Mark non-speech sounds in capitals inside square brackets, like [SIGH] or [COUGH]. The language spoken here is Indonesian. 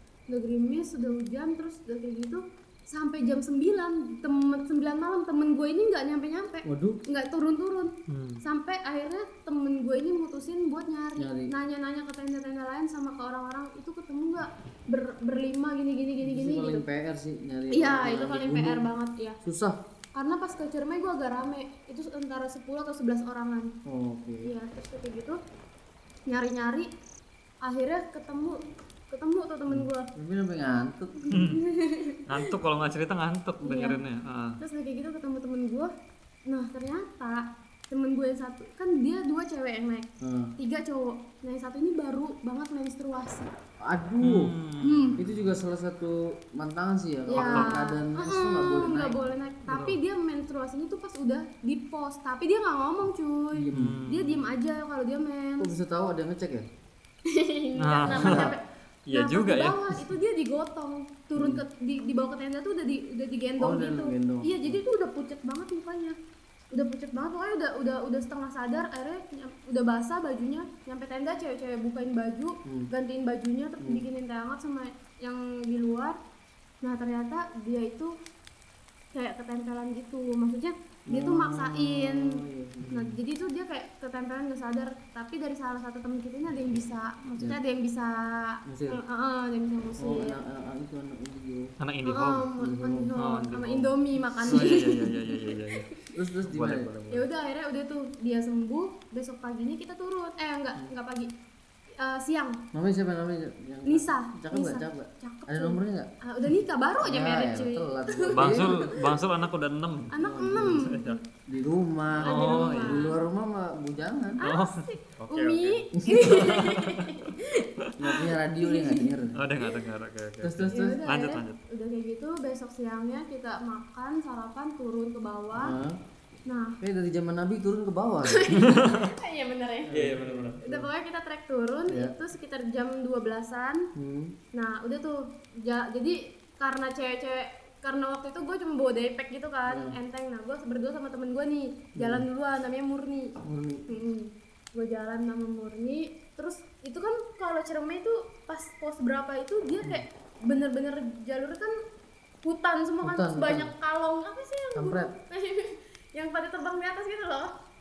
udah gerimis udah hujan terus udah kayak gitu sampai jam 9 temen 9 malam temen gue ini nggak nyampe nyampe Waduh. nggak turun-turun Hmm. sampai akhirnya temen gue ini mutusin buat nyari Nyari. nanya-nanya ke tenda-tenda lain sama ke orang-orang itu ketemu nggak ber- berlima gini gini gini Itu gini gitu. paling PR sih nyari Iya, orang itu yang paling dibunuh. PR banget ya. Susah. Karena pas ke Ciremai gue agak rame, itu antara 10 atau 11 orangan. Oh, Oke. Iya, terus kayak gitu nyari-nyari akhirnya ketemu ketemu tuh temen gue Tapi sampai ngantuk. ngantuk kalau nggak cerita ngantuk Iya. dengerinnya Ah. terus udah kayak gitu ketemu temen gue nah ternyata temen gue yang satu kan dia dua cewek yang naik Hmm. tiga cowok nah yang satu ini baru banget menstruasi Aduh. hmm. Itu juga salah satu mantangan sih ya. ya Kalau keadaan Mm-mm, itu nggak boleh nggak naik. Gitu. boleh naik tapi dia menstruasinya tuh pas udah di pos tapi dia nggak ngomong cuy Gitu. dia diem aja kalau dia men Kok bisa tahu ada yang ngecek ya? Iya. nah, nah, Ah. [LAUGHS] Iya juga ya. bawah, itu gitu? dia digotong turun ke di, dibawa ke tenda tuh udah di, udah Oh, digendong udah gitu digendong. iya jadi tuh udah pucet banget mukanya udah pucet banget pokoknya udah udah udah setengah sadar akhirnya nyam- udah basah bajunya nyampe tenda cewek-cewek bukain baju Hmm. gantiin bajunya terus bikinin teh hangat sama yang di luar nah ternyata dia itu kayak ketempelan gitu maksudnya dia Oh, tuh maksain iya. nah jadi tuh dia kayak ketempelan gak sadar tapi dari salah satu temen kita ini ada yang bisa maksudnya ada yang bisa Ngusir. Eh, eh, ada yang bisa musik Oh, anak, anak, anak itu anak indigo. anak ini Oh, home sama Indomie makannya Oh, iya iya iya iya iya iya Terus terus di mana? ya? [LAUGHS] ya udah akhirnya udah tuh dia sembuh besok paginya kita turun eh enggak enggak pagi Eh, siang Namanya siapa namanya? Yang Nisa Cakep Nisa nggak? Cakep nggak? Cakep Ada sih. nomornya nggak? Ah, udah nikah baru aja Ah, married ya, cuy Telat. bang sul bang sul anak udah enam anak enam Di rumah. ada di rumah Di luar rumah mah bujangan. Oh. Asik. Umi ya Nggak punya radio dia nggak denger. oh udah nggak dengar oke oke Terus terus Ya terus. udah, Lanjut, akhirnya lanjut. udah kayak gitu besok siangnya kita makan sarapan turun ke bawah Hah? nah Kayak Eh, dari zaman Nabi turun ke [LAUGHS] bawah. [LAUGHS] iya bener ya iya iya benar benar udah pokoknya kita trek turun itu sekitar jam 12an Hmm. nah udah tuh ja- jadi karena cewek-cewek karena waktu itu gue cuma bawa daypack gitu kan enteng nah gue berdua sama temen gue nih jalan duluan namanya Murni Murni. gue jalan sama Murni terus itu kan kalau Ciremai itu pas pos berapa itu dia Mm. kayak bener-bener jalurnya kan hutan semua kan Hutan, terus hutan. banyak kalong apa sih yang Kampret. burung- [LAUGHS] yang pada terbang di atas gitu loh